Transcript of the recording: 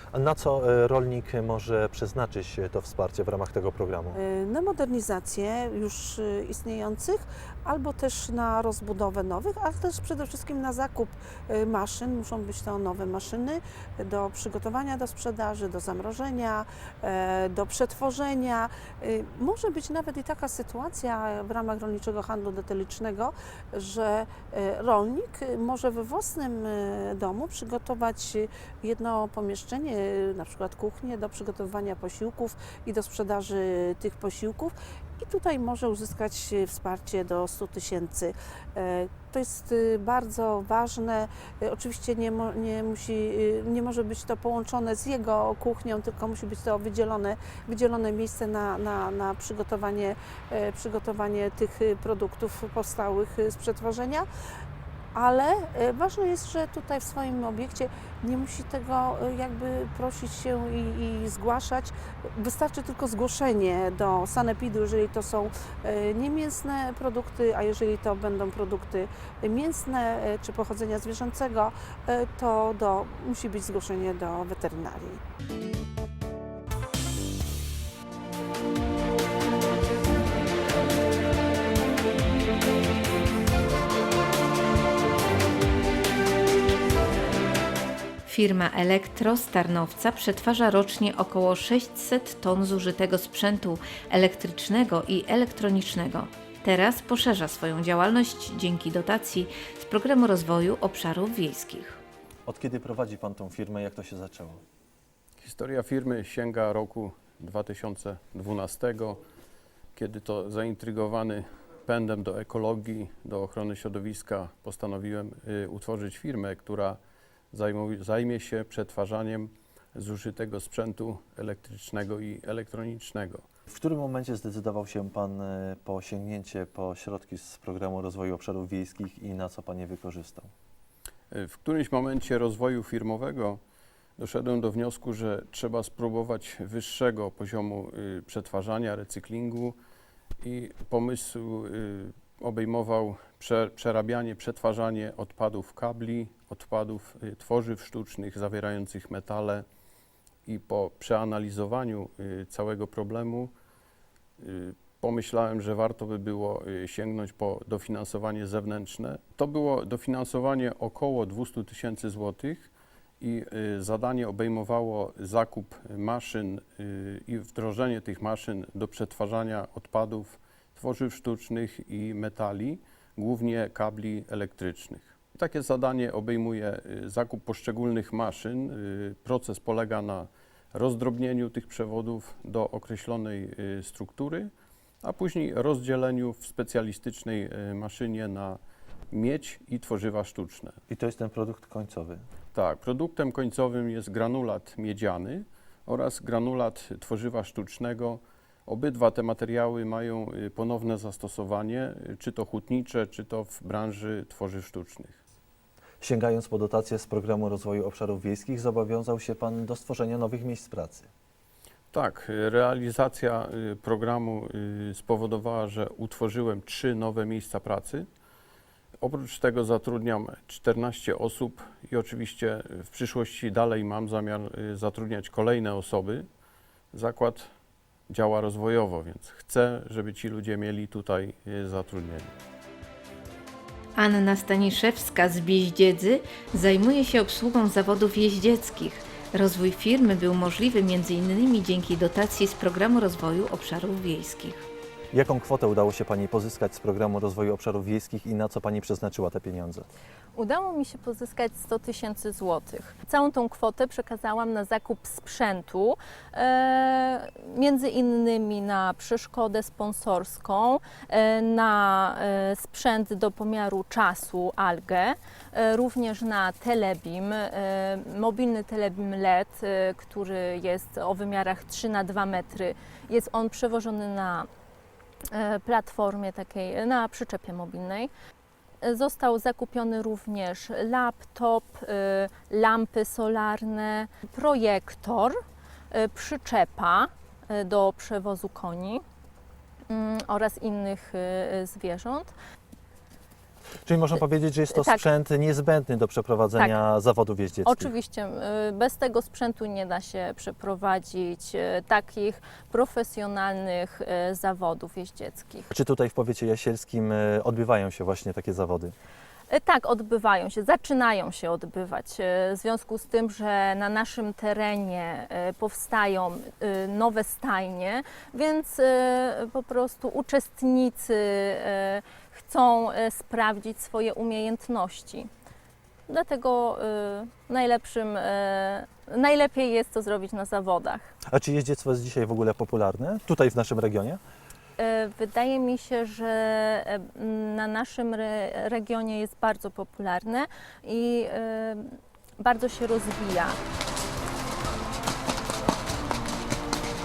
A na co rolnik może przeznaczyć to wsparcie w ramach tego programu? Na modernizację już istniejących, albo też na rozbudowę nowych, ale też przede wszystkim na zakup maszyn. Muszą być to nowe maszyny do przygotowania do sprzedaży, do zamrożenia, do przetworzenia. Y, Może być nawet i taka sytuacja w ramach rolniczego handlu detalicznego, że e, rolnik może we własnym domu przygotować jedno pomieszczenie, na przykład kuchnię do przygotowywania posiłków i do sprzedaży tych posiłków. I tutaj może uzyskać e, wsparcie do 100 tysięcy. E, To jest e, bardzo ważne. Oczywiście nie, mo, nie, musi, nie może być to połączone z jego kuchnią, tylko musi być to wydzielone, wydzielone miejsce na, na, na przygotowanie, przygotowanie tych produktów powstałych z przetworzenia. Ale e, ważne jest, że tutaj w swoim obiekcie nie musi tego e, jakby prosić się i, i zgłaszać. Wystarczy tylko zgłoszenie do sanepidu, jeżeli to są e, niemięsne produkty, a jeżeli to będą produkty mięsne czy pochodzenia zwierzęcego, to do, musi być zgłoszenie do weterynarii. Firma Elektro z Tarnowca przetwarza rocznie około 600 ton zużytego sprzętu elektrycznego i elektronicznego. Teraz poszerza swoją działalność dzięki dotacji z Programu Rozwoju Obszarów Wiejskich. Od kiedy prowadzi Pan tą firmę? Jak to się zaczęło? Historia firmy sięga roku 2012, kiedy to zaintrygowany pędem do ekologii, do ochrony środowiska postanowiłem y, utworzyć firmę, która zajmie się przetwarzaniem zużytego sprzętu elektrycznego i elektronicznego. W którym momencie zdecydował się Pan e, po sięgnięcie po środki z Programu Rozwoju Obszarów Wiejskich i na co Pan je wykorzystał? W którymś momencie rozwoju firmowego doszedłem do wniosku, że trzeba spróbować wyższego poziomu y, przetwarzania, recyklingu i pomysł y, obejmował prze, przerabianie, przetwarzanie odpadów kabli, odpadów y, tworzyw sztucznych zawierających metale i po przeanalizowaniu y, całego problemu y, pomyślałem, że warto by było sięgnąć po dofinansowanie zewnętrzne. To było dofinansowanie około 200 tysięcy złotych i zadanie obejmowało zakup maszyn i wdrożenie tych maszyn do przetwarzania odpadów tworzyw sztucznych i metali, głównie kabli elektrycznych. Takie zadanie obejmuje y, zakup poszczególnych maszyn. Y, Proces polega na rozdrobnieniu tych przewodów do określonej y, struktury, a później rozdzieleniu w specjalistycznej maszynie na miedź i tworzywa sztuczne. I to jest ten produkt końcowy. Tak, produktem końcowym jest granulat miedziany oraz granulat tworzywa sztucznego. Obydwa te materiały mają y, ponowne zastosowanie, y, czy to hutnicze, czy to w branży tworzyw sztucznych. Sięgając po dotacje z Programu Rozwoju Obszarów Wiejskich, zobowiązał się Pan do stworzenia nowych miejsc pracy. Tak, realizacja y, programu spowodowała, że utworzyłem trzy nowe miejsca pracy. Oprócz tego zatrudniam 14 osób i oczywiście w przyszłości dalej mam zamiar zatrudniać kolejne osoby. Zakład działa rozwojowo, więc chcę, żeby ci ludzie mieli tutaj y, zatrudnienie. Anna Staniszewska z Bieździedzy zajmuje się obsługą zawodów jeździeckich. Rozwój firmy był możliwy m.in. dzięki dotacji z Programu Rozwoju Obszarów Wiejskich. Jaką kwotę udało się Pani pozyskać z Programu Rozwoju Obszarów Wiejskich i na co Pani przeznaczyła te pieniądze? Udało mi się pozyskać 100 tysięcy złotych. Całą tą kwotę przekazałam na zakup sprzętu, e, między innymi na przeszkodę sponsorską, e, na e, sprzęt do pomiaru czasu Algę, e, również na telebim, e, mobilny telebim LED, e, który jest o wymiarach 3 na 2 metry. Jest on przewożony na platformie takiej, na przyczepie mobilnej. Został zakupiony również laptop, y, lampy solarne, projektor, y, przyczepa y, do przewozu koni mm, oraz innych zwierząt. Czyli można powiedzieć, że jest to tak. sprzęt niezbędny do przeprowadzenia zawodów jeździeckich. Oczywiście bez tego sprzętu nie da się przeprowadzić y, takich profesjonalnych y, zawodów jeździeckich. Czy tutaj w powiecie jasielskim e, odbywają się właśnie takie zawody? E, Tak, odbywają się, zaczynają się odbywać. e, W związku z tym, że na naszym terenie e, powstają e, nowe stajnie, więc e, po prostu uczestnicy e, chcą e, sprawdzić swoje umiejętności. Dlatego e, najlepszym, e, najlepiej jest to zrobić na zawodach. A czy jeździectwo jest dzisiaj w ogóle popularne tutaj w naszym regionie? Wydaje mi się, że na naszym re- regionie jest bardzo popularne i bardzo się rozwija.